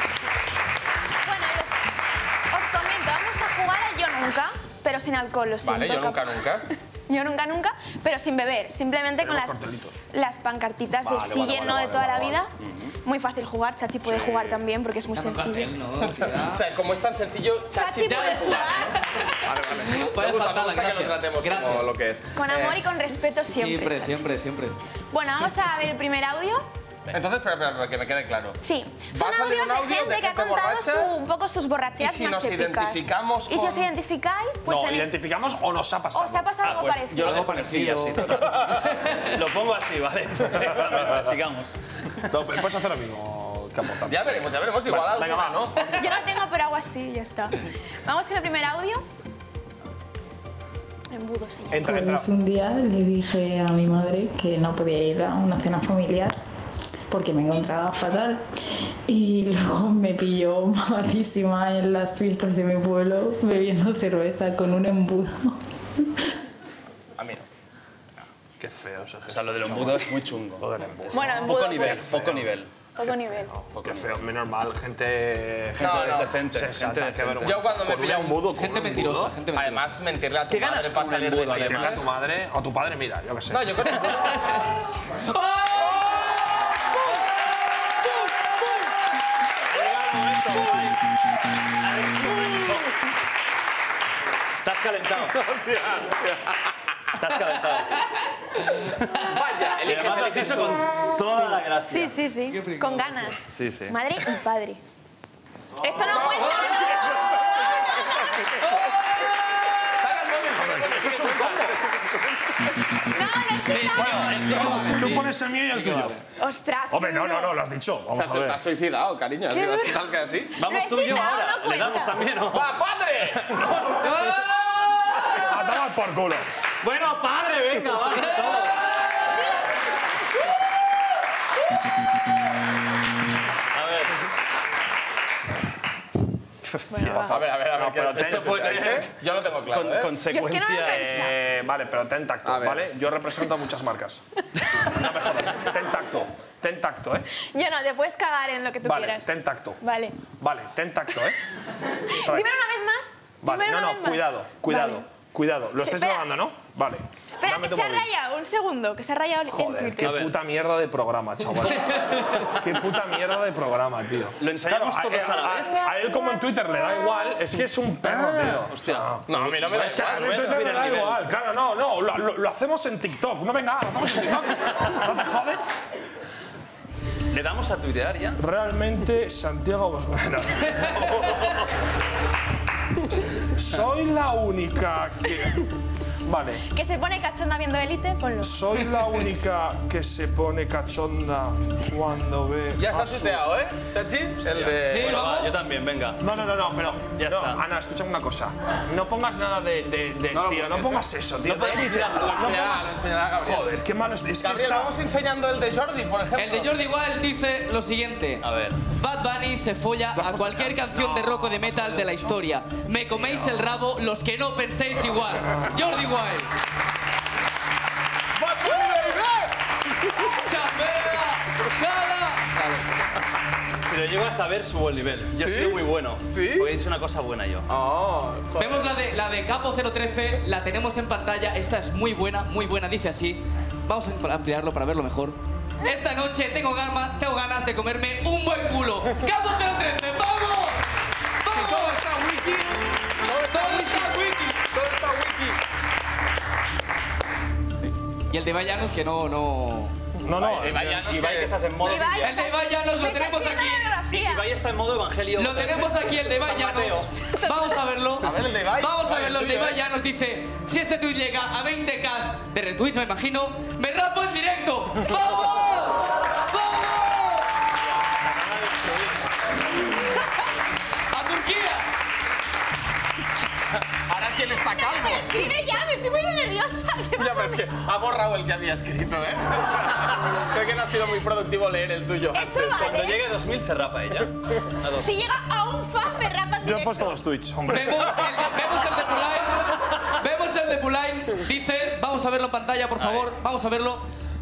Os comento, vamos a jugar a Yo Nunca, pero sin alcohol, lo siento. Vale, yo nunca, cap- nunca. Yo Nunca Nunca, pero sin beber. Simplemente con las, las pancartitas Vale, del vale, sí vale, lleno vale, de toda vale, la vida. Muy fácil jugar, Chachi puede jugar también porque es muy sencillo. o sea, como es tan sencillo, Chachi, Chachi puede jugar Vale, vale. Vaya Me gusta, me fatal, gusta que lo gracias. tratemos como Gracias. lo que es. con amor y con respeto siempre. Siempre, Chachi. siempre, siempre. Bueno, vamos a ver el primer audio. Entonces, espera, espera, espera, que me quede claro. Sí, son Va a salir audios un de audio gente, de que ha gente contado borracha. su- un poco sus borracheras Y si más nos épicas. identificamos Y si con- os identificáis, pues No, tenéis... identificamos o nos ha pasado. Ah, pues, Os ha pasado algo parecido. Yo lo Algo dejo parecido. así, parecido. total. lo pongo así, ¿vale? Perfectamente, Sigamos. No, pero puedes hacer lo mismo, Campo. Ya veremos, ya veremos. Igual Vale, algo. venga, va. ¿no? Yo no tengo, pero hago así, ya está. Vamos con el primer audio. Embudo se llama. Entra, Pues un día le dije a mi madre que no podía ir a una cena familiar porque me encontraba fatal y luego me pilló malísima en las fiestas de mi pueblo bebiendo cerveza con un embudo. A mí no. Qué feo ese O sea, lo del embudo es muy chungo. Lo del embudo. Bueno, embudo, Poco nivel, pues. poco nivel. Poco nivel. Qué feo, menos mal, gente, gente No, no. decente. sensata, qué vergüenza. Yo cuando me Con un pilla un embudo, con gente un embudo. mentirosa, gente mentirosa. Además, mentirle a tu ¿Qué madre ganas para con un salir embudo? de Además, a tu fiestas. madre o tu padre, mira, yo qué sé. No, yo creo que Estás calentado. Estás calentado. Vaya, Y además lo has dicho con toda la gracia. Sí, sí, sí. Con ganas. Sí, sí. Madre y padre. Esto no cuenta. Eso es un combo. Tú pones el mío y el tuyo. Ostras. qué Hombre, no, duro. no, no, lo has dicho. O sea, Vamos a se ver. te has suicidado, cariño. Así, Qué así, tal que así. Vamos tú y yo Suicidado, ahora. no Le damos cuenta. también, ¿no? ¡Va, padre! A tomar por culo. Bueno, padre, venga, va. todos. A ver. A Hostia. ver, a ver, a ver. No, que pero ten- esto puede ten- ¿eh? Yo lo tengo claro, Con, ¿eh? consecuencia. Eh, vale, pero ten tacto, A ver. ¿vale? Yo represento a muchas marcas. No me jodas. Ten tacto. Ten tacto, ¿eh? Yo no, te puedes cagar en lo que tú Vale, quieras. ten tacto. Vale. Vale, ten tacto, ¿eh? Trae. Dímelo una vez más. Vale, dímelo no, una vez no, más. cuidado, cuidado, Vale. cuidado. Lo estáis Espera. grabando, ¿no? Vale. Espera, Dame que tu se ha móvil. rayado. Un segundo, que se ha rayado el- el Joder, Twitter. qué puta mierda de programa, chaval. qué puta mierda de programa, tío. Lo ensayamos Claro, todos a la vez. Ah, a él como en Twitter le da igual, es que es un perro, tío. Ah. Pues Hostia. No, a mí no me da Es que a igual. mí voy a en Twitter subir me el da nivel. igual, claro, no, no, lo, lo- lo hacemos en TikTok. No venga, lo hacemos en TikTok. ¿No te jode? ¿Le damos a tuitear ya? Realmente, Santiago Bosmana. Soy la única que. Vale. Que se pone cachonda viendo élite, ponlo. Soy la única que se pone cachonda cuando ve. Ya está a Ah, su- tuteado, ¿eh? Chachi, el de... Sí, Bueno, va, vamos. yo también, venga. No, no, no, no, pero. Ya no, está. Ana, escucha una cosa. No pongas nada de. de- de- No lo tío, no busques, pongas eso, tío. No podemos De- tirarlo. no Enseñar, pongas- enseñar a Gabriel. Joder, qué malo es. es que Gabriel, está- vamos enseñando el de Jordi, por ejemplo. El de Jordi Wild dice lo siguiente. A ver. Bad Bunny se folla a cualquier canción de rock o de metal de la historia. Me coméis el rabo los que no penséis igual. Jordi Wild. Chambera, gala. Si lo llego a saber, subo el nivel. Yo he ¿Sí? sido muy bueno. ¿Sí? Porque he dicho una cosa buena yo. Oh, joder. Vemos la de, la de Capo 013, la tenemos en pantalla. Esta es muy buena, muy buena, dice así. Vamos a ampliarlo para verlo mejor. Esta noche tengo, gama- tengo ganas de comerme un buen culo. ¡Capo 013, vamos! ¡Vamos! todo está wiki. Todo está wiki. Todo está wiki. Y el de Vallanos que no, no... No, no. Ibai, eh, ya no Ibai, que- que estás en modo... Ibai, El de Vallanos lo tenemos aquí. Ibai está en modo evangelio. Lo tenemos aquí, el de San Vallanos. Mateo. Vamos a verlo. A ver, el de Ibai. Vamos a Vale, verlo. el El de tuyo, eh. Vallanos dice: Si este tuit llega a 20k de retweets, me imagino, me rapo en directo. ¡Vamos! está calvo. Escribe ya, me estoy muy nerviosa. Ya, pero es que ha borrado el que había escrito, ¿eh? Creo que no ha sido muy productivo leer el tuyo. Eso Cuando vale. llegue 2000 se rapa ella. A dos. Si llega a un fan, me rapan Yo he directo. puesto dos tweets, hombre. Vemos el de, vemos el de Pulain. Vemos el de Pulain. Dice, vamos a verlo en pantalla, por favor. Vamos a verlo.